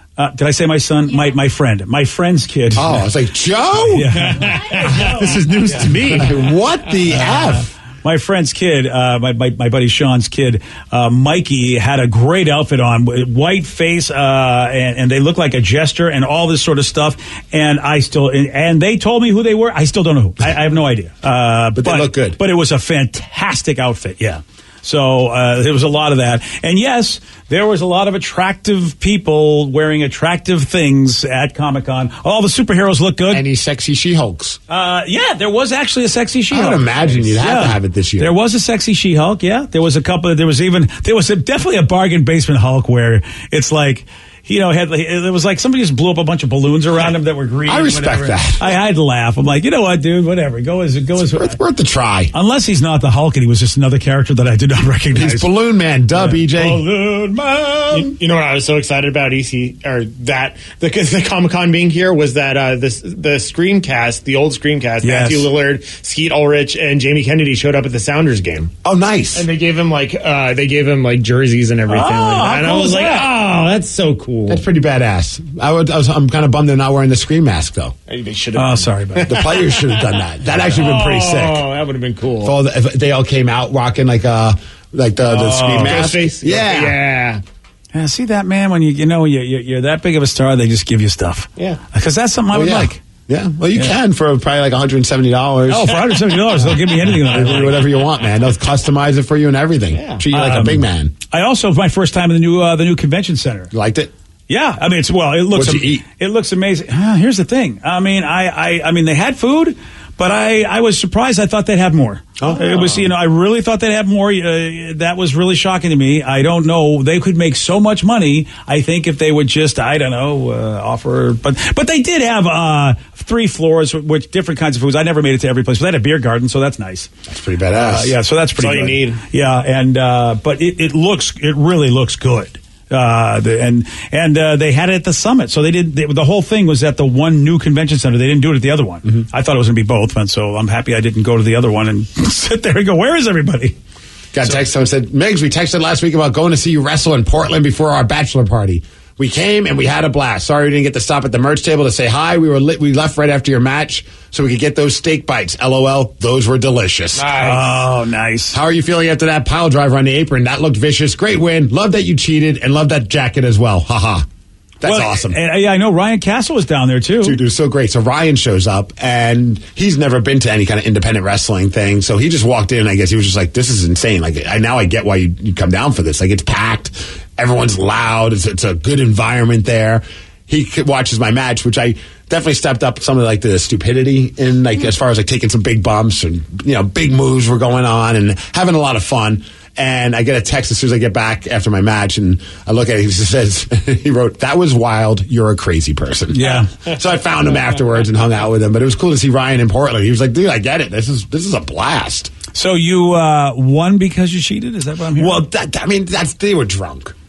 Uh, did I say my son? My my friend, my friend's kid. Oh, I was like, Joe? this is news to me. Uh, What the F? My friend's kid, uh, my, my my buddy Sean's kid, uh, Mikey had a great outfit on, w- white face, uh, and, and they look like a jester and all this sort of stuff. And I still and, and they told me who they were. I still don't know who. I, I have no idea. Uh, but, they look good. But it was a fantastic outfit. Yeah. So uh, there was a lot of that, and yes, there was a lot of attractive people wearing attractive things at Comic Con. All the superheroes look good. Any sexy She Hulks? Uh, yeah, there was actually a sexy She-Hulk. I would imagine you'd have Yeah. to have it this year. There was a sexy She-Hulk. Yeah, there was a couple. There was even there was a, definitely a bargain basement Hulk where it's like. you know, had it was like somebody just blew up a bunch of balloons around him that were green. I respect whatever. that. I, I'd laugh. I'm like, you know what, dude? Whatever. Go as go as worth, worth the try. Unless he's not the Hulk and he was just another character that I did not recognize. He's Balloon Man, duh, BJ. Balloon Man. You, you know what I was so excited about EC or that the, 'cause the Comic Con being here was that uh, this the Screamcast, the old Yes. Screamcast, Matthew Lillard, Skeet Ulrich, and Jamie Kennedy showed up at the Sounders game. Oh, nice! And they gave him like uh, they gave him like jerseys Ah, and everything. Oh, like how that. And cool I was is like, that? oh, that's so cool. That's pretty badass. I would, I was, I'm kind of bummed they're not wearing the screen mask though. They should have. Oh, sorry, about The players should have done that. That actually been pretty sick. Oh, that would have been cool. If, all the, if they all came out rocking like uh like the, the screen mask. Ghostface. Yeah. yeah. Oh. Yeah, see that man when you you know you, you you're that big of a star, they just give you stuff. Yeah. because that's something I Oh, would yeah. like. Yeah. Well, you Yeah. can for probably like 170 dollars. Oh, for 170 dollars, they'll give me anything. That I like. whatever you want, man. They'll customize it for you and everything. Treat you like a Um, big man. I also my first time in the new uh, the new convention center. You liked it? Yeah, I mean it's well, it looks What'd you eat? it looks amazing. Ah, here's the thing. I mean, I, I I mean they had food, but I I was surprised. I thought they'd have more. Oh. It was you know I really thought they'd have more. Uh, that was really shocking to me. I don't know they could make so much money. I think if they would just I don't know uh, offer, but but they did have uh, three floors with different kinds of foods. I never made it to every place, but they had a beer garden, so that's nice. That's pretty badass. Uh, yeah, so that's That's pretty. all you good. need. Yeah, and uh, but it, it looks it really looks good. Uh, the, and and uh, they had it at the summit, so they did. They, the whole thing was at the one new convention center. They didn't do it at the other one. Mm-hmm. I thought it was going to be both, and so I'm happy I didn't go to the other one and sit there and go, "Where is everybody?" Got a text. Someone said, Migs, we texted last week about going to see you wrestle in Portland before our bachelor party. We came and we had a blast. Sorry we didn't get to stop at the merch table to say hi. We were lit. We left right after your match so we could get those steak bites. LOL. Those were delicious. Oh, nice. How are you feeling after that pile driver on the apron? That looked vicious. Great win. Love that you cheated and love that jacket as well. Haha. That's Well, awesome. And, I- I know Ryan Castle was down there too. Dude, it was so great. So Ryan shows up, and he's never been to any kind of independent wrestling thing. So he just walked in. I guess he was just like, "This is insane." Like, I now I get why you, you come down for this. Like, it's packed, everyone's loud. It's, it's a good environment there. He c- watches my match, which I definitely stepped up some of like the stupidity in like as far as like taking some big bumps and you know big moves were going on and having a lot of fun. And I get a text as soon as I get back after my match, and I look at it. He says, "He wrote that was wild. You're a crazy person." Yeah. so I found him afterwards and hung out with him. But it was cool to see Ryan in Portland. He was like, "Dude, I get it. This is this is a blast." So you uh, won because you cheated? Is that what I'm hearing? Well, that, I mean, that's they were drunk.